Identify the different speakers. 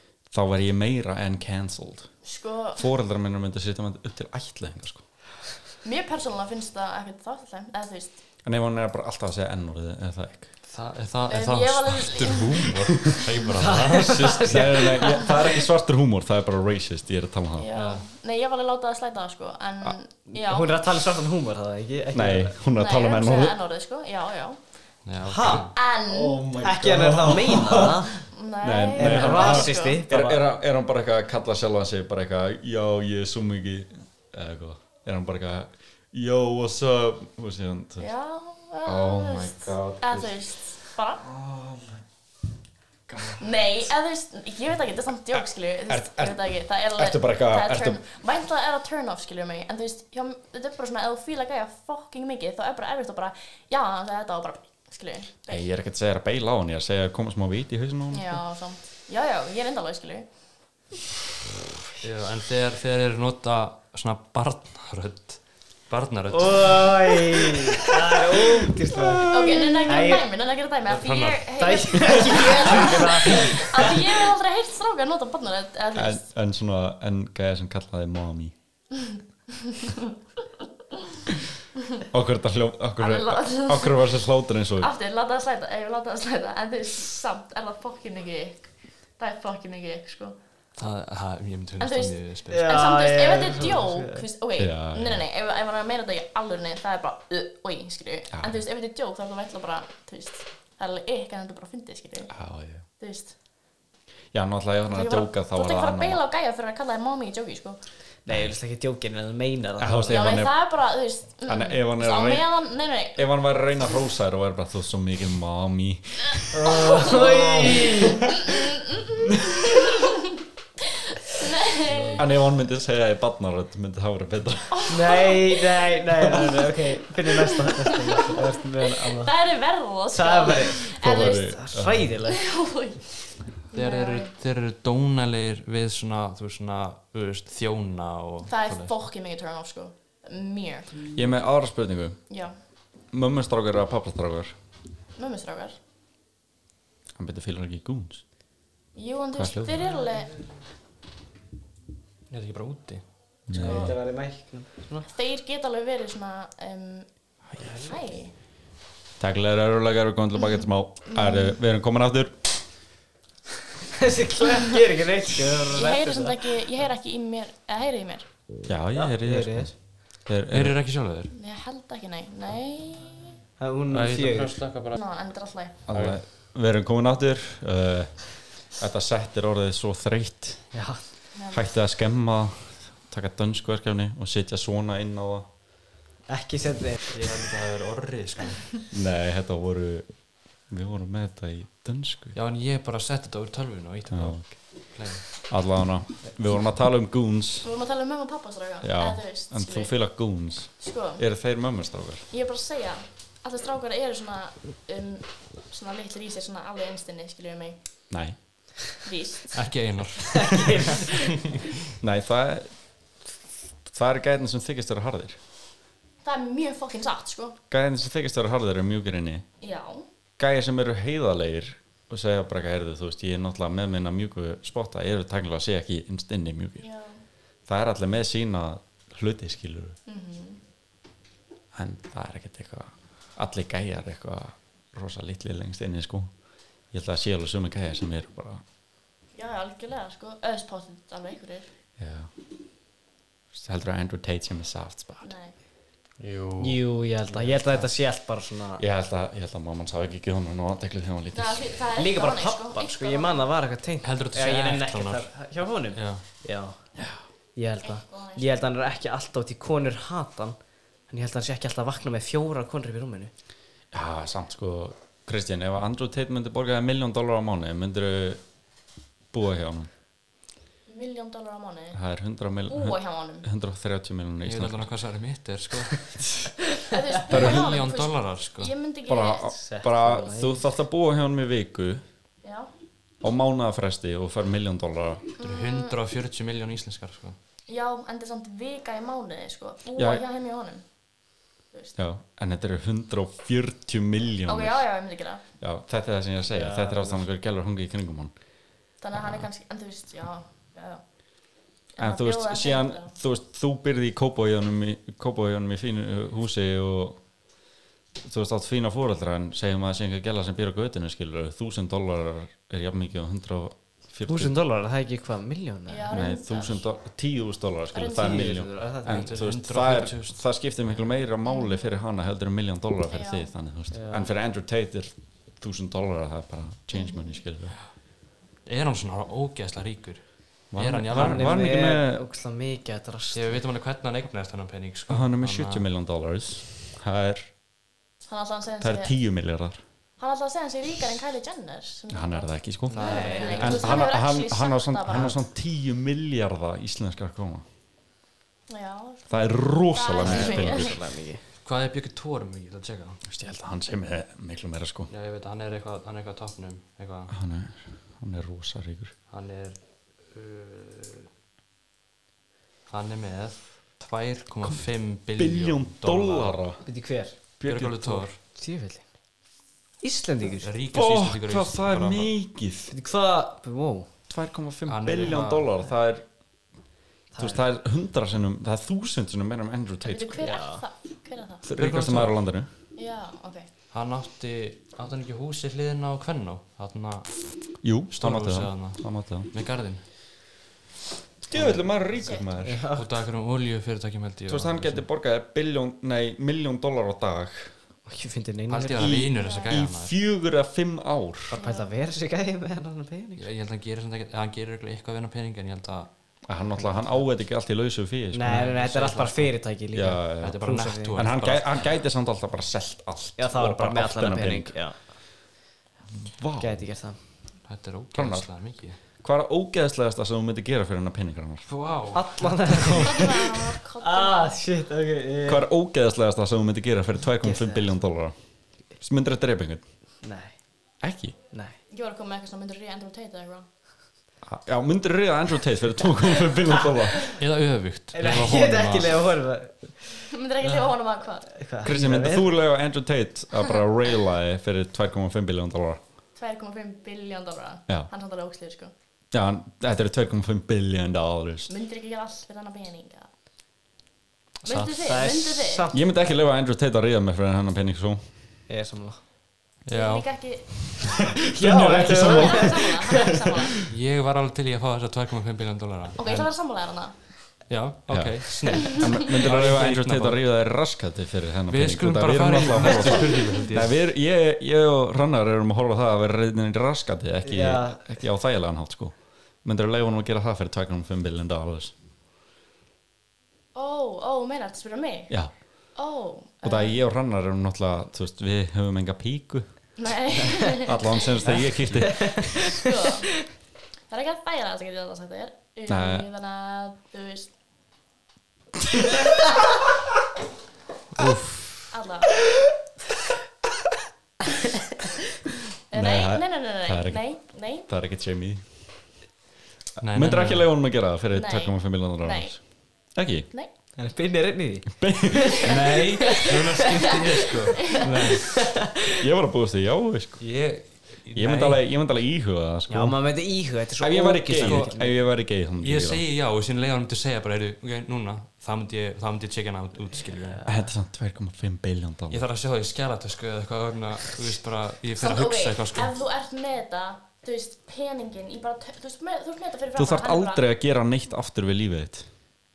Speaker 1: þá væri ég meira en cancelled
Speaker 2: sko,
Speaker 1: Fóreldrar minnur myndi sitja með upp til ætlaðingar sko.
Speaker 2: mér persónulega finnst það ekkert það alltaf, eða þú veist,
Speaker 1: En ef hann er bara alltaf að segja ennúrið eða það ekki
Speaker 3: Það er það,
Speaker 2: Um,
Speaker 3: er það
Speaker 2: ég var alveg-
Speaker 3: svartur húmor Það er bara rasist
Speaker 1: nei, nei, nei, ég, Það er ekki svartur húmór, það er bara racist Ég er að tala um það
Speaker 2: já, nei, ég var alveg látað að slæta það, sko, en, já,
Speaker 4: Hún er að tala um svartan húmor það, ekki? ekki
Speaker 1: Nei, hún Ah,
Speaker 2: nei,
Speaker 1: er að
Speaker 2: ég er að segja
Speaker 1: tala um ennúrið
Speaker 2: enn orðið, sko, já, já,
Speaker 3: Já,
Speaker 4: Ha?
Speaker 2: en,
Speaker 4: Ekki hann er það að meina það
Speaker 2: nei,
Speaker 1: Nei, Oh nei,
Speaker 4: Er
Speaker 2: en-
Speaker 4: hann rasisti?
Speaker 2: sko,
Speaker 1: er, er, hann- er hann bara eitthvað að kalla sjálfan sig bara eitthvað, já ég er svo mikið eða eitthvað, er hann bara eitthvað yo what's up og síðan, þú veist,
Speaker 2: Já, eða
Speaker 1: Oh
Speaker 2: þú
Speaker 1: my
Speaker 2: veist,
Speaker 1: God, Oh
Speaker 2: eða þú veist, bara, nei, eða þú veist, ég veit ekki, þetta er samt djók, skilju, þú veist,
Speaker 1: Er-
Speaker 2: ég veit ekki, það er alveg,
Speaker 1: ertu bara eitthvað-
Speaker 2: það er
Speaker 1: ertu-
Speaker 2: turn, væntalega er að turn off, skilju mig, en þú veist, hjá, þetta er bara svona, ef þú fíla gæja fucking mikið, þá er bara erfitt að bara, já, það er þetta og bara, skilju,
Speaker 1: Nei, ég er ekkert að segja þér að beila á hann, ég er að segja að koma smá viti í hausinu á hann.
Speaker 2: já, samt, já, já, ég er endalagi, skilju,
Speaker 3: Já, en þegar þeir eru nota svona barnarödd Barnarödd
Speaker 4: Ói, það er ómtýrslega
Speaker 2: ok, neina að
Speaker 4: Nei,
Speaker 2: gera
Speaker 4: ég-
Speaker 2: dæmi, neina að gera dæmi, af því
Speaker 3: Kannar.
Speaker 2: ég,
Speaker 4: Það er
Speaker 2: heyri-
Speaker 4: ekki ekki
Speaker 2: af því ég hef aldrei heyrt stráka að nota barnarödd, eða þú
Speaker 1: En,
Speaker 2: veist,
Speaker 1: en svona, en gæði sem kallaði mommy. Okkur þetta hljó, okkur,
Speaker 2: Alveg lá-
Speaker 1: okkur var þessi hlátur eins og,
Speaker 2: aftur, láta það slæta, ef ég láta það slæta en þú veist, samt, er það fokkin ekki ykk það er fokkin ekki ykk, sko
Speaker 3: Það, það, ég
Speaker 2: En
Speaker 3: myndi
Speaker 2: þú
Speaker 3: finnast það
Speaker 2: veist-
Speaker 3: mjög spil
Speaker 4: Já,
Speaker 2: en samt, þú veist,
Speaker 4: ég-
Speaker 2: ef þetta er djók, þú veist, ok
Speaker 1: Já, já.
Speaker 2: nei, nei, nei, ef ef hann er að meina þetta í alvörni það er bara, oi, skilju
Speaker 1: Já.
Speaker 2: en þú veist, ef þetta er djók, þá er það veitlega bara, þú veist það er alveg ykk en þetta er bara fyndið, skilju
Speaker 1: já, já.
Speaker 2: þú veist,
Speaker 1: Já, náttúrulega ég var
Speaker 2: Þú
Speaker 1: hann að
Speaker 2: ert
Speaker 1: djóka þá
Speaker 2: ekki að
Speaker 1: var það
Speaker 2: fara að
Speaker 1: annar.
Speaker 2: beila á gæja fyrir að kalla þig mommy í djóki, sko
Speaker 4: Nei, ég veist ekki djókin en þú meinar
Speaker 1: En þú
Speaker 4: það
Speaker 1: veist,
Speaker 2: já,
Speaker 1: ef
Speaker 2: nei,
Speaker 1: hann er,
Speaker 2: það er bara, þú veist mm,
Speaker 1: Þannig, ef hann er
Speaker 2: á
Speaker 1: að rey-
Speaker 2: meðan, nei, nei, nei,
Speaker 1: ef hann var að reyna að hrósa þér og var bara þú ert svo mikið mommy.
Speaker 4: Ói
Speaker 1: En ef hann myndi segja í barnarönd, myndi það verið betra.
Speaker 4: Nei, nei, nei, nei, nei, ok, finnum næsta næsta, næsta, næsta, næsta, næsta.
Speaker 2: það er verða, sko
Speaker 4: Það verið
Speaker 2: en þú
Speaker 1: verið-
Speaker 2: veist,
Speaker 4: hræðileg
Speaker 2: oi.
Speaker 3: Þeir eru, þeir eru dónalegir við svona, þú veist, svona, þú veist, þjóna og
Speaker 2: það er fokkin mikið turn off, sko mér,
Speaker 1: Ég er með aðra spurningu.
Speaker 2: já,
Speaker 1: Mömmustrákar eða pappastrákar?
Speaker 2: mömmustrákar
Speaker 1: Hann betur fylgur ekki gúns.
Speaker 2: Jú, en þú
Speaker 1: Hvað
Speaker 2: veist,
Speaker 1: hljóð?
Speaker 2: þeir eru alveg,
Speaker 3: Er það ekki bara úti?
Speaker 4: Þetta var í mæknum
Speaker 2: þeir geta alveg verið svona, um, hæ,
Speaker 1: Tæklega er örulegar, við komum til að baka þetta smá er, Við erum komin aftur
Speaker 4: Þessi klepp gerir ekki neitt sko, það
Speaker 2: ég
Speaker 4: var
Speaker 2: heyri
Speaker 4: rétt
Speaker 2: samt ekki, ég heyri ekki í mér, eða heyri í mér,
Speaker 1: Já, ég er í
Speaker 4: ég er í
Speaker 1: þessu
Speaker 4: þessu.
Speaker 1: Þeir
Speaker 3: Þeir
Speaker 1: eru
Speaker 3: eru ekki sjálfur
Speaker 2: ég held ekki, nei, nei,
Speaker 4: Það er hún
Speaker 3: Æ,
Speaker 4: er
Speaker 3: ég ætla að
Speaker 4: fjögur
Speaker 3: slökka bara.
Speaker 2: Ná, en þetta er alltaf
Speaker 1: Alveg, við erum komin áttur uh, Þetta sett er orðið svo þreytt
Speaker 4: Já,
Speaker 1: Hættið að skemma Taka dönsku verkefni og setja svona inn á það
Speaker 4: ekki setja
Speaker 3: Ég held að það hefur orrið sko.
Speaker 1: Nei, þetta voru Við vorum með þetta í dönsku
Speaker 3: Já en ég bara setti þetta úr tölvun og ítti
Speaker 1: Já.
Speaker 3: bara play.
Speaker 1: Allavega, við vorum að tala um goons
Speaker 2: Við vorum að tala um mömmu og pappa stráka
Speaker 1: Já,
Speaker 2: Eða, þú veist,
Speaker 1: en þú
Speaker 2: skilur.
Speaker 1: fylgja goons
Speaker 2: Sko,
Speaker 1: Eru þeir mömmustrákar?
Speaker 2: ég er bara að segja Allir strákar eru svona um, Svona litlir í sér, svona alveg einstinni Skiljum mig,
Speaker 1: Nei
Speaker 2: víst
Speaker 3: Ekki einar
Speaker 1: Nei, það er Það eru gæðin sem þykist vera harðir
Speaker 2: Það er mjög fokkin satt, sko
Speaker 1: Gæðin sem þykist vera harðir eru mjúkir inni
Speaker 2: Já,
Speaker 1: gæja sem eru heiðalegir og segja bara eitthvað erðu, þú veist, ég er náttúrulega með minna mjúku spotta, ég eru tæknilega að segja ekki innst inni mjúkir.
Speaker 2: já
Speaker 1: Það er allir með sína hluti skilur
Speaker 2: Mhm.
Speaker 1: en það er ekkert eitthvað allir gæjar eitthvað rosa litli lengst inni sko ég held að sé alveg sumi gæjar sem eru bara
Speaker 2: Já, já, algjörlega, sko Öðspáttið alveg einhverjir
Speaker 1: já Þú heldur að Andrew Tate sem er soft spot
Speaker 2: Nei,
Speaker 3: Jú
Speaker 4: Jú, ég held að, ég held að þetta sé allt bara svona
Speaker 1: ég held að, ég held að mamman sá ekki ekki hún og aðteklu þegar hún var
Speaker 2: það,
Speaker 1: lítið
Speaker 2: það er
Speaker 4: Líka
Speaker 2: eitthvað
Speaker 4: bara
Speaker 2: þannig,
Speaker 4: pappan, sko,
Speaker 2: Eitthvað
Speaker 4: ég man að var eitthvað tengt
Speaker 3: Heldurðu að þetta
Speaker 4: Já,
Speaker 3: sé
Speaker 4: ég nenni ekki
Speaker 3: ætlanar?
Speaker 4: það- Hjá honum?
Speaker 3: Já.
Speaker 4: Já Ég held að,
Speaker 2: Eitthvað,
Speaker 4: ég held að hann er ekki alltaf til konur hatan En ég held að hann sé ekki alltaf að vakna með fjóra konur upp í rúminu
Speaker 1: Já, samt sko Kristján, ef Andrew Tate myndi borgaði miljón dólar á mánu, myndir búa hjá hann
Speaker 2: þannig. Milljón dólar á mánu
Speaker 1: það er 100 mil,
Speaker 2: Búa hjá honum
Speaker 1: 130 miljónir í
Speaker 3: Ég veit
Speaker 1: Ísland
Speaker 3: alveg hvað það er mitt er sko
Speaker 2: Eða, þú veist,
Speaker 3: Það eru
Speaker 2: búa hjá honum,
Speaker 3: miljón
Speaker 2: þú veist,
Speaker 3: dólarar sko
Speaker 2: Ég myndi ekki
Speaker 1: bara, bara þú þarft að búa hjá hann í viku
Speaker 2: Já,
Speaker 1: á mánuðafresti og fær miljón dólar
Speaker 3: Þetta eru 140 miljón íslenskar sko
Speaker 2: já, en þetta er samt vika í mánuði, sko Búa
Speaker 1: Já.
Speaker 2: hjá heim hjá honum Þú veist
Speaker 1: já, en þetta eru 140
Speaker 2: Ok,
Speaker 1: miljónir
Speaker 2: já, já, ég myndi gera það.
Speaker 1: já, þetta er það sem ég er að segja, þetta er ástæðan hver gælur hungi í kringum hann
Speaker 2: Þannig að hann er kannski, en þú veist, já, já, já.
Speaker 1: en þú veist, síðan, þú veist, þú byrði í kópóiðunum í, Kópavoginum í fínu húsi og þú veist, átt fína fóreldra en segjum að það sé einhver gæla sem býr á götinu skilur, 1000 dólarar er jafn mikið og 140
Speaker 4: Þúsund dólar, það er ekki hvað, miljón? eða?
Speaker 1: Nei, 1000 dólar, 10.000 dólarar skilur, það
Speaker 4: Tíu
Speaker 1: er miljón
Speaker 4: þúsund dólar, það er-
Speaker 1: en
Speaker 3: Þetta er
Speaker 1: þú veist, það, er,
Speaker 3: 140.000.
Speaker 1: það skiptir miklu meira máli fyrir hana heldur en miljón dólarar fyrir
Speaker 2: Já.
Speaker 1: þið þannig, þú veist, en fyrir Andrew Tate er 1000 dólarar, það er bara change money skilur
Speaker 3: Er hann svona ógeðslega ríkur?
Speaker 1: Var-
Speaker 3: er hann, já,
Speaker 1: hann-
Speaker 3: hann,
Speaker 4: Hann
Speaker 1: var
Speaker 4: er
Speaker 1: hann ekki
Speaker 4: með
Speaker 1: með-
Speaker 4: ógstlega mikið að drast
Speaker 3: ég veit um hann hvernig hann eignast hann pening sko
Speaker 1: hann er með
Speaker 3: Þannig að-
Speaker 1: 70 miljón dólarars það er,
Speaker 2: Hann alltaf að segja
Speaker 1: það er
Speaker 2: hann sé,
Speaker 1: 10 miljardar
Speaker 2: hann alltaf að segja hann sé ríkar en Kylie Jenner. sem-
Speaker 1: hann er það ekki sko
Speaker 2: Nei, nei, nei, þú
Speaker 1: en
Speaker 2: veist,
Speaker 1: hann,
Speaker 2: hefur
Speaker 1: hann,
Speaker 2: actually
Speaker 1: hann á
Speaker 2: sagt
Speaker 1: svona,
Speaker 2: það bara.
Speaker 1: hann á svona 10 miljardar íslenskar koma
Speaker 2: Já,
Speaker 1: það er rosalega
Speaker 2: Það er
Speaker 1: mikið
Speaker 2: mikið.
Speaker 1: peningur
Speaker 3: Hvað er Björgur Tórum mikið? Það tjekka það.
Speaker 1: Þú veist, ég held að hann sé með miklu meira sko
Speaker 3: Já, ég veit að hann er eitthvað, hann er eitthvað á toppnum, eitthvað.
Speaker 1: hann er, hann er rosaríkur
Speaker 3: Hann er, uh, hann er með 2,5 biljón
Speaker 1: biljón dólara
Speaker 4: Býtti hver?
Speaker 3: Björgur Tór,
Speaker 4: Tífellin Íslendingur?
Speaker 3: ríkast
Speaker 1: Bó,
Speaker 3: íslendingur í
Speaker 1: hvað það er
Speaker 3: bara-
Speaker 1: mikið
Speaker 4: Býtti hvað? Wow
Speaker 1: 2,5
Speaker 3: Hann er
Speaker 1: biljón
Speaker 3: eitthvað-
Speaker 1: dólar það er þú veist, það er hundra sinnum, það er þúsund sinnum meira en Andrew Tate
Speaker 2: veitu,
Speaker 1: sko.
Speaker 2: hver er það? Hver er það?
Speaker 1: ríkast maður á landinu
Speaker 2: Já, ok.
Speaker 3: Hann átti, átti hann ekki húsi hliðin á Kvennó, þarna
Speaker 1: jú, það
Speaker 3: Stóra
Speaker 1: mátti
Speaker 3: húsið
Speaker 1: það
Speaker 3: þarna.
Speaker 1: það mátti það
Speaker 3: með garðin.
Speaker 1: djöðlega maður er ríkur maður
Speaker 3: Út af einhverjum oljufyrirtækjum held ég.
Speaker 1: þú veist, hann getur borgaði biljón, nei, miljón dólar á dag
Speaker 4: Ég fyndi neina
Speaker 3: Haldi
Speaker 4: verið
Speaker 3: ég að
Speaker 1: í-
Speaker 3: vinur þess
Speaker 1: í
Speaker 3: að gæja hann.
Speaker 1: fjögur að fimm ár
Speaker 4: Bara pælt að vera sig gæði með hennan pening
Speaker 3: Ég ég held að hann gerir samt ekkert, hann gerir örugglega eitthvað við hann pening en ég held að
Speaker 1: hann náttúrulega, hann áveði ekki allt í lausu
Speaker 4: Nei,
Speaker 1: fyrir
Speaker 4: nei, nei, þetta er allt bara fyrirtæki líka
Speaker 1: Já, já.
Speaker 3: þetta er bara
Speaker 4: Plúsa
Speaker 3: netto.
Speaker 4: því.
Speaker 1: en hann,
Speaker 3: bara-
Speaker 1: gæ, hann gæti samt alltaf bara selt allt
Speaker 4: Já, það var
Speaker 1: og
Speaker 4: bara með
Speaker 1: átt
Speaker 4: allan
Speaker 1: þennan
Speaker 4: þennan pening Já,
Speaker 1: Vá.
Speaker 4: gæti gert það
Speaker 3: Þetta er
Speaker 1: Hrannar.
Speaker 3: ógeðslega mikið.
Speaker 1: hvað er ógeðslegasta sem þú myndir gera fyrir hennar peningar hann
Speaker 3: Vá.
Speaker 4: Allan þennan Ah,
Speaker 2: Kottuna,
Speaker 4: shit, ok eh,
Speaker 1: Hvað er ógeðaslegast það sem þú myndir gera fyrir 2,5 biljón dólara? Myndir þetta drepa einhvern?
Speaker 4: Nei,
Speaker 1: Ekki
Speaker 4: nei
Speaker 2: ég var að koma með eitthvað svona myndur ríða endur og teita eitthvað.
Speaker 1: Já, myndir reyða Andrew Tate fyrir 2,5 biljón dólara
Speaker 3: Eða öfugt
Speaker 4: Ég get
Speaker 3: um
Speaker 4: ekki lega honum að-
Speaker 2: Myndur ekki lifa honum að hvað?
Speaker 4: hvað?
Speaker 1: Kristi, myndir þú reyða Andrew Tate að bara reyla þig fyrir 2,5 biljón dólara?
Speaker 2: 2,5 biljón dólar.
Speaker 1: Já.
Speaker 2: Hann er samt alveg ógslir, sko.
Speaker 1: Já, en þetta eru 2,5 biljón dólar
Speaker 2: Myndur ekki gera allt fyrir hann að peninga.
Speaker 3: Satt.
Speaker 2: Myndur þið,
Speaker 4: Það er
Speaker 2: myndur þið.
Speaker 4: samt
Speaker 1: Ég myndi ekki reyða Andrew Tate að reyða mig fyrir sko. hennar pening svo
Speaker 4: Ég er sammála
Speaker 2: Ég er
Speaker 3: Já,
Speaker 2: líka ekki,
Speaker 1: Finnur er ekki saman
Speaker 2: hann er ekki sammála, hann er ekki sammála.
Speaker 3: ég var alveg til í að fá þessa 2,5 biljón dólara
Speaker 2: Ok, ég ætla að vera sammálaðar hana
Speaker 3: Já, ok,
Speaker 1: Já.
Speaker 3: snill
Speaker 1: myndir að rífa Andrew Tate að rífa þeir raskati fyrir hennar
Speaker 3: Við
Speaker 1: pening,
Speaker 3: skulum
Speaker 1: út af
Speaker 3: bara
Speaker 1: við erum
Speaker 3: fara í
Speaker 1: alltaf að horfa
Speaker 3: næstu
Speaker 1: á það.
Speaker 3: spurningu held
Speaker 1: Nei,
Speaker 3: ég
Speaker 1: við erum- ég, ég og Rannar erum að horfa á það að vera reyðin í raskati ekki,
Speaker 4: Já.
Speaker 1: ekki á þægilegan hátt sko myndir að leiða honum að gera það fyrir 2,5 billion dollars
Speaker 2: Ó, ó, meinar, þetta spyrir mig
Speaker 1: já,
Speaker 2: Ó,
Speaker 1: og það að ég og Rannar erum náttúrulega, þú veist, við höfum enga píku
Speaker 2: nei
Speaker 1: allan sem þess að ég kýtti
Speaker 2: sko það er ekki að þægilega sem getur þetta sagt þér Um,
Speaker 1: Nei.
Speaker 2: þannig að þú veist alla nei,
Speaker 1: Nei,
Speaker 2: nei, nei,
Speaker 1: það-
Speaker 2: nei,
Speaker 1: það er
Speaker 2: nei,
Speaker 1: ekki-
Speaker 2: nei, nei,
Speaker 1: það er ekki Jamie
Speaker 3: Nei, nei,
Speaker 1: myndir
Speaker 3: nei,
Speaker 1: ekki
Speaker 3: nei.
Speaker 1: leiða honum að gera það fyrir
Speaker 2: Nei.
Speaker 1: 2,5 million dollars ekki?
Speaker 2: nei.
Speaker 4: En Binni er inn í því
Speaker 3: Nei, svona skipti ég sko Nei,
Speaker 1: ég var að búast því, já, sko
Speaker 3: ég
Speaker 1: ég myndi
Speaker 3: nei.
Speaker 1: alveg, ég myndi alveg íhuga það
Speaker 4: Já,
Speaker 1: sko.
Speaker 4: maður myndi íhuga, þetta er svo
Speaker 1: ef ég væri gay,
Speaker 4: ógeðslega
Speaker 1: sko,
Speaker 4: mikill-
Speaker 1: ef ég væri gay þá myndi
Speaker 3: Ég
Speaker 1: gera
Speaker 3: segi já og síðan leiðan myndi segja bara, heyrðu, ok, núna Það myndi ég, það myndi ég checka hana út, út skilur
Speaker 1: það. þetta er samt 2,5 billion
Speaker 3: Ég
Speaker 1: dollars
Speaker 3: þarf að sjá það í skjælatösku eða eitthvað öfna, þú veist bara, ég fer
Speaker 2: Samt,
Speaker 3: að
Speaker 2: ok,
Speaker 3: hugsa eitthvað sko
Speaker 2: ef þú ert með þetta þú veist, peningin í bara, tö- þú veist, með, þú ert með þetta fyrir
Speaker 1: þú
Speaker 2: framan, hann er
Speaker 1: þarft
Speaker 2: bara-
Speaker 1: aldrei að gera neitt aftur við lífið þitt